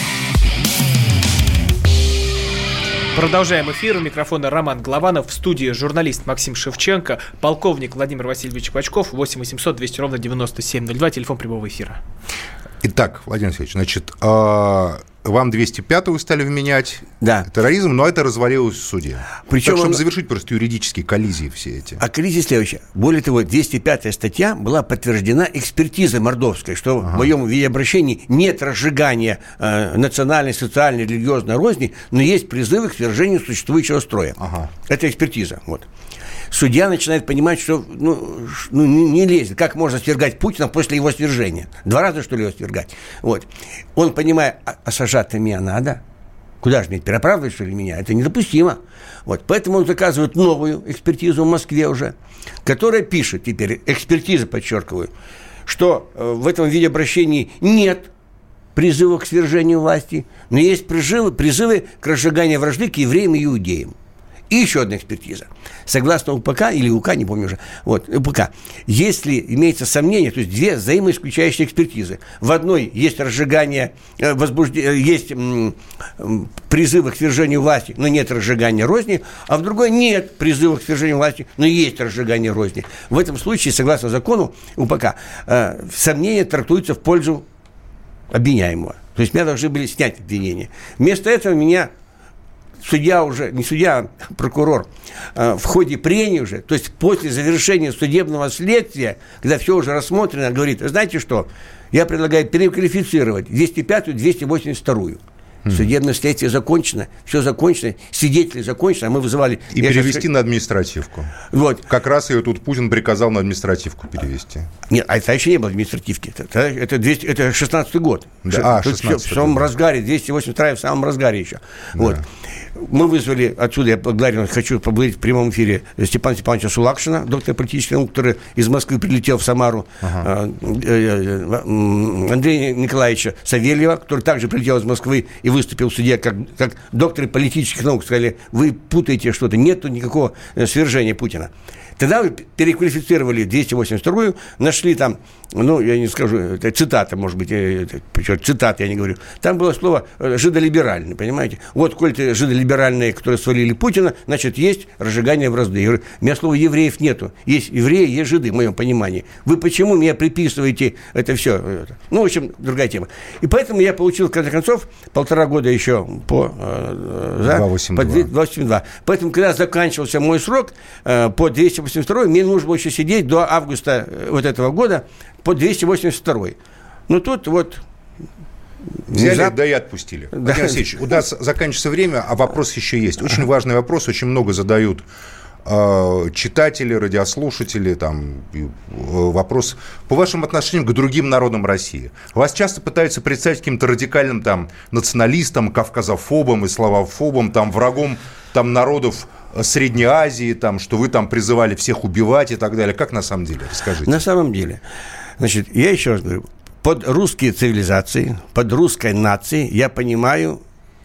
Продолжаем эфир. У микрофона Роман Голованов. В студии журналист Максим Шевченко, полковник Владимир Васильевич Пачков, 8 800 200 ровно 9702, телефон прямого эфира. Итак, Владимир Васильевич, значит, а, вам 205-ю стали вменять да. терроризм, но это развалилось в суде. Причем так, чтобы он... завершить просто юридические коллизии все эти. А коллизия следующая. Более того, 205-я статья была подтверждена экспертизой мордовской, что ага. в моем видеообращении нет разжигания э, национальной, социальной, религиозной розни, но есть призывы к свержению существующего строя. Ага. Это экспертиза. Вот судья начинает понимать, что ну, ну, не, не лезет. Как можно свергать Путина после его свержения? Два раза, что ли, его свергать? Вот. Он понимает, а, а сажать-то меня надо? Куда же мне переправить, что ли, меня? Это недопустимо. Вот. Поэтому он заказывает новую экспертизу в Москве уже, которая пишет теперь, экспертиза, подчеркиваю, что э, в этом виде обращений нет призыва к свержению власти, но есть призывы, призывы к разжиганию вражды к евреям и иудеям. И еще одна экспертиза. Согласно УПК или УК, не помню уже, вот, УПК, если имеется сомнение, то есть две взаимоисключающие экспертизы. В одной есть разжигание, э, возбуждение, э, есть призывы к свержению власти, но нет разжигания розни, а в другой нет призыва к свержению власти, но есть разжигание розни. В этом случае, согласно закону УПК, э, сомнения трактуются в пользу обвиняемого. То есть меня должны были снять обвинение. Вместо этого меня судья уже, не судья, а прокурор, э, в ходе прения уже, то есть после завершения судебного следствия, когда все уже рассмотрено, говорит, знаете что, я предлагаю переквалифицировать 205-ю, 282-ю. Судебное следствие закончено, все закончено, свидетели закончены, а мы вызывали... И перевести сейчас... на административку. Вот. Как раз ее тут Путин приказал на административку перевести. Нет, а это еще не было административки. Это, это, 200, это 16 год. Да, а, 16 В самом разгаре, 282 в самом разгаре еще. Да. Вот. Мы вызвали отсюда, я благодарен, хочу поблагодарить в прямом эфире Степана Степановича Сулакшина, доктор политических наук, который из Москвы прилетел в Самару, ага. Э, э, э, Андрея Николаевича Савельева, который также прилетел из Москвы и выступил суде как, как доктор политических наук. Сказали, вы путаете что-то, нет никакого свержения Путина. Тогда переквалифицировали 282-ю, нашли там, ну, я не скажу, это цитата, может быть, это, причем цитата я не говорю. Там было слово э, жидолиберальный, понимаете? Вот, коль ты жидолиберальные, которые свалили Путина, значит, есть разжигание в разды. Я говорю, у меня слова евреев нету. Есть евреи, есть жиды, в моем понимании. Вы почему мне приписываете это все? Ну, в общем, другая тема. И поэтому я получил, в конце концов, полтора года еще по... Э, за, 282. По 282. Поэтому, когда заканчивался мой срок э, по 282 282 мне нужно было еще сидеть до августа э, вот этого года по 282 ну тут вот Взяли, Внезап... да и отпустили. Да. Владимир Алексеевич, у нас заканчивается время, а вопрос еще есть. Очень важный вопрос, очень много задают э, читатели, радиослушатели, там, э, вопрос по вашим отношениям к другим народам России. Вас часто пытаются представить каким-то радикальным там националистом, кавказофобом и славофобом, там, врагом там народов Средней Азии, там, что вы там призывали всех убивать и так далее. Как на самом деле? Расскажите. На самом деле, значит, я еще раз говорю, под русские цивилизации, под русской нацией я понимаю